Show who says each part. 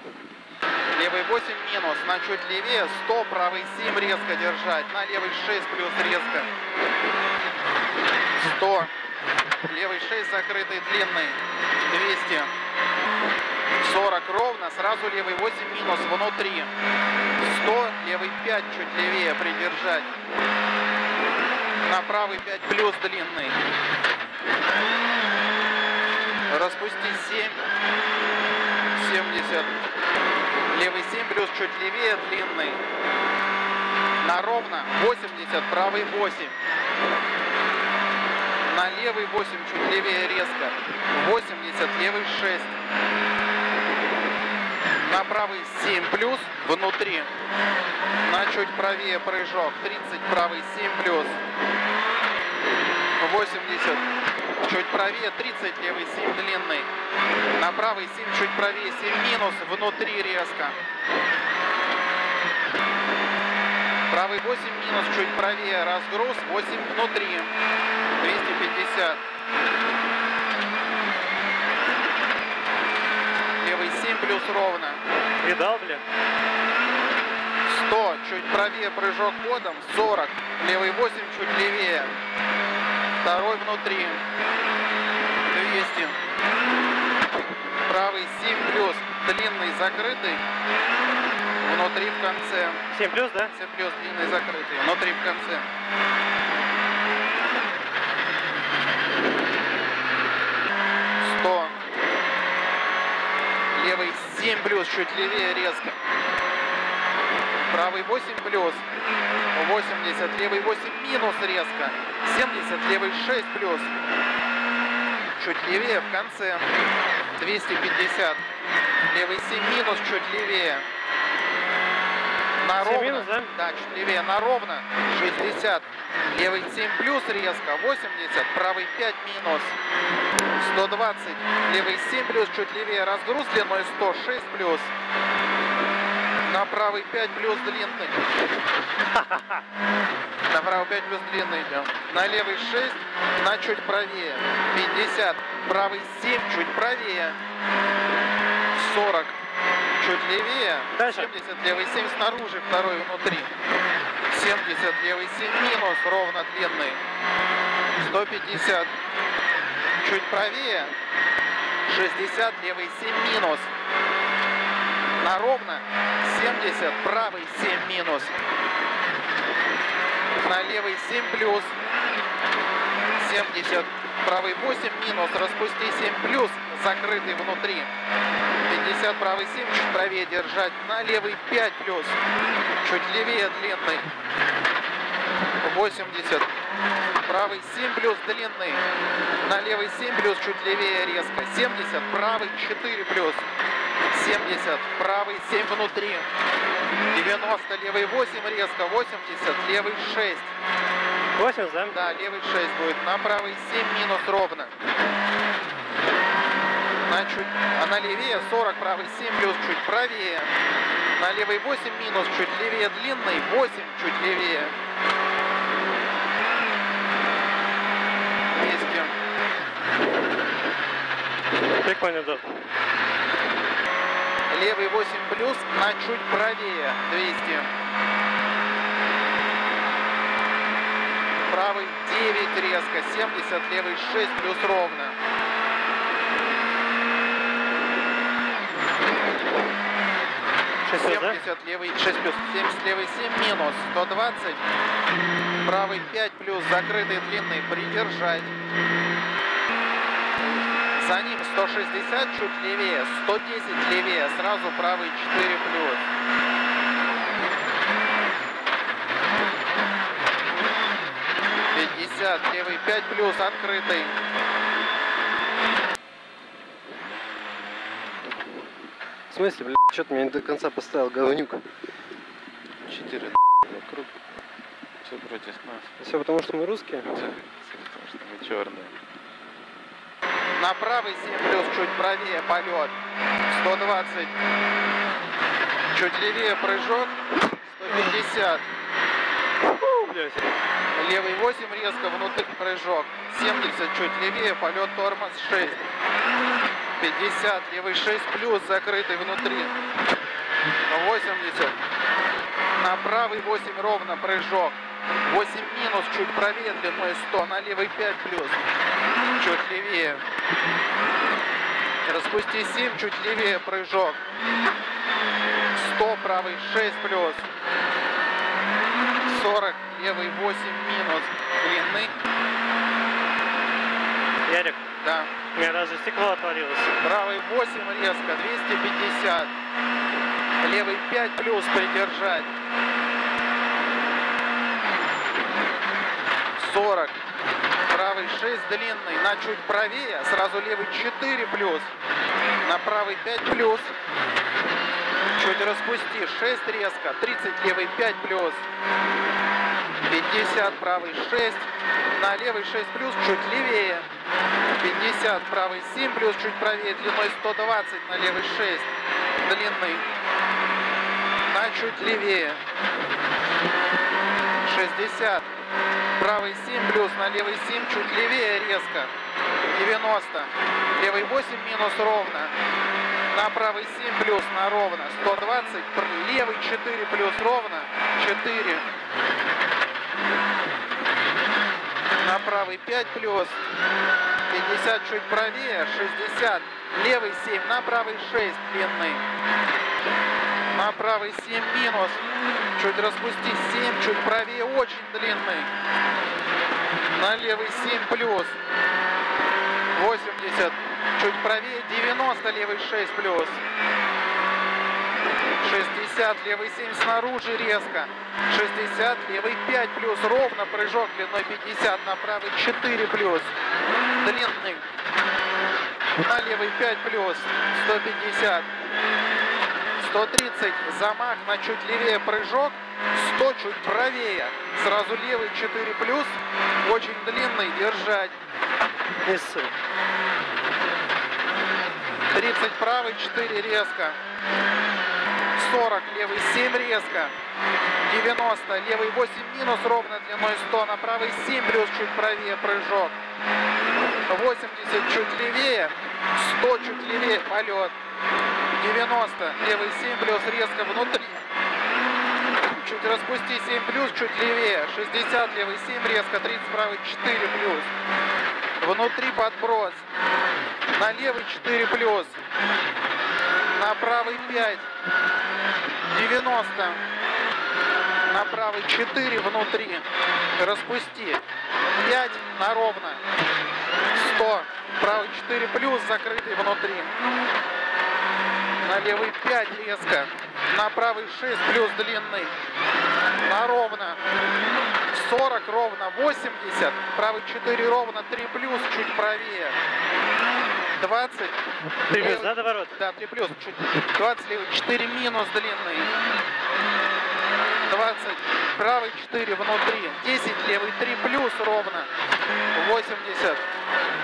Speaker 1: Левый 8 минус, на чуть левее 100, правый 7 резко держать, на левый 6 плюс резко. 100, левый 6 закрытый длинный, 200. 40 ровно, сразу левый 8 минус внутри. 100, левый 5 чуть левее придержать. На правый 5 плюс длинный. Распусти 7. 70. Левый 7 плюс чуть левее длинный. На ровно 80, правый 8. На левый 8 чуть левее резко. 80, левый 6. На правый 7 плюс внутри. На чуть правее прыжок. 30, правый 7 плюс. 80. Чуть правее 30, левый 7 длинный. На правый 7 чуть правее 7 минус, внутри резко. Правый 8 минус, чуть правее разгруз, 8 внутри. 250. Левый 7 плюс ровно.
Speaker 2: Видал, бля?
Speaker 1: 100, чуть правее прыжок ходом, 40. Левый 8 чуть левее. Второй внутри. 200. Правый 7 плюс, длинный закрытый. Внутри в конце.
Speaker 2: 7 плюс, да?
Speaker 1: 7 плюс, длинный закрытый. Внутри в конце. Сто. Левый 7 плюс, чуть левее резко. Правый 8 плюс. 80. Левый 8 минус резко. 70. Левый 6 плюс. Чуть левее в конце. 250. Левый 7 минус, чуть левее. На
Speaker 2: 7
Speaker 1: ровно.
Speaker 2: минус, да?
Speaker 1: Да, чуть левее. На ровно. 60. Левый 7 плюс резко. 80. Правый 5 минус. 120. Левый 7 плюс, чуть левее. Разгруз длиной 100. 6 плюс. На правый 5 плюс длинный. На правый 5 плюс длинный идем. На левый 6, на чуть правее. 50. Правый 7, чуть правее. 40. Чуть левее.
Speaker 2: Дальше.
Speaker 1: 70. Левый 7 снаружи, второй внутри. 70. Левый 7 минус, ровно длинный. 150. Чуть правее. 60. Левый 7 минус. На ровно 70, правый 7 минус. На левый 7 плюс. 70, правый 8 минус, распусти 7 плюс, закрытый внутри. 50, правый 7, чуть правее держать. На левый 5 плюс, чуть левее длинный. 80, правый 7 плюс длинный. На левый 7 плюс, чуть левее резко. 70, правый 4 плюс. 70, правый 7 внутри, 90, левый 8 резко, 80, левый 6,
Speaker 2: 80, да?
Speaker 1: да, левый 6 будет, на правый 7 минус ровно, на чуть, а на левее 40, правый 7 плюс чуть правее, на левый 8 минус, чуть левее длинный, 8 чуть левее, 200,
Speaker 2: Прикольно, да.
Speaker 1: Левый 8 плюс на чуть правее 200. Правый 9 резко, 70, левый 6 плюс ровно.
Speaker 2: Да?
Speaker 1: 70, левый 6 плюс, 70, левый 7 минус, 120, правый 5 плюс, закрытый длинный, придержать. За ним 160, чуть левее, 110 левее, сразу правый 4 плюс. Пятьдесят, левый 5 плюс, открытый.
Speaker 2: В смысле, бля, что ты меня до конца поставил, говнюк?
Speaker 3: 4 вокруг. Все против нас.
Speaker 2: Все потому, что мы русские?
Speaker 3: Да, потому что мы черные.
Speaker 1: На правый 7 плюс, чуть правее полет. 120. Чуть левее прыжок. 150.
Speaker 2: блядь.
Speaker 1: Левый 8 резко, внутрь прыжок. 70 чуть левее, полет тормоз 6. 50, левый 6 плюс, закрытый внутри. 80. На правый 8 ровно, прыжок. 8 минус, чуть правее длиной 100, на левый 5 плюс. Чуть левее. Распусти 7, чуть левее, прыжок. 100, правый 6 плюс. 40, левый 8 минус, длины.
Speaker 2: Ярик,
Speaker 1: Да.
Speaker 2: у меня даже стекло отвалилось.
Speaker 1: Правый 8 резко, 250. Левый 5 плюс придержать. 40. Правый 6 длинный, на чуть правее. Сразу левый 4 плюс. На правый 5 плюс. Чуть распусти. 6 резко. 30 левый 5 плюс. 50 правый 6. На левый 6 плюс чуть левее. 50 правый 7 плюс чуть правее длиной 120 на левый 6 длинный на чуть левее 60 правый 7 плюс на левый 7 чуть левее резко. 90 левый 8 минус ровно. На правый 7 плюс на ровно. 120 пр- левый 4 плюс ровно. 4 на правый 5 плюс. 50 чуть правее, 60, левый 7, на правый 6 длинный, на правый 7 минус, чуть распусти 7, чуть правее, очень длинный, на левый 7 плюс, 80, чуть правее, 90, левый 6 плюс, 60, левый 7 снаружи резко, 60, левый 5 плюс, ровно прыжок длиной 50, на правый 4 плюс, длинный, на левый 5 плюс, 150, 130, замах на чуть левее прыжок, 100 чуть правее, сразу левый 4 плюс, очень длинный, держать,
Speaker 2: Не ссы.
Speaker 1: 30 правый, 4 резко. 40 левый, 7 резко. 90 левый 8 минус ровно длиной 100 на правый 7 плюс чуть правее прыжок. 80 чуть левее. 100 чуть левее полет. 90 левый 7 плюс резко внутри. Чуть распусти 7 плюс, чуть левее. 60 левый 7 резко, 30 правый 4 плюс. Внутри подброс. На левый 4 плюс. На правый 5. 90. На правый 4 внутри. Распусти. 5 на ровно. 100. Правый 4 плюс, закрытый внутри. На левый 5 резко. На правый 6 плюс длинный. На ровно. 40 ровно, 80. Правый 4 ровно, 3 плюс, чуть правее. 20.
Speaker 2: Ты без
Speaker 1: Левый-
Speaker 2: надо ворот?
Speaker 1: да, 3 плюс. Чуть 20 левый, 4 минус длинный. 20. Правый 4 внутри. 10 левый 3 плюс ровно. 80.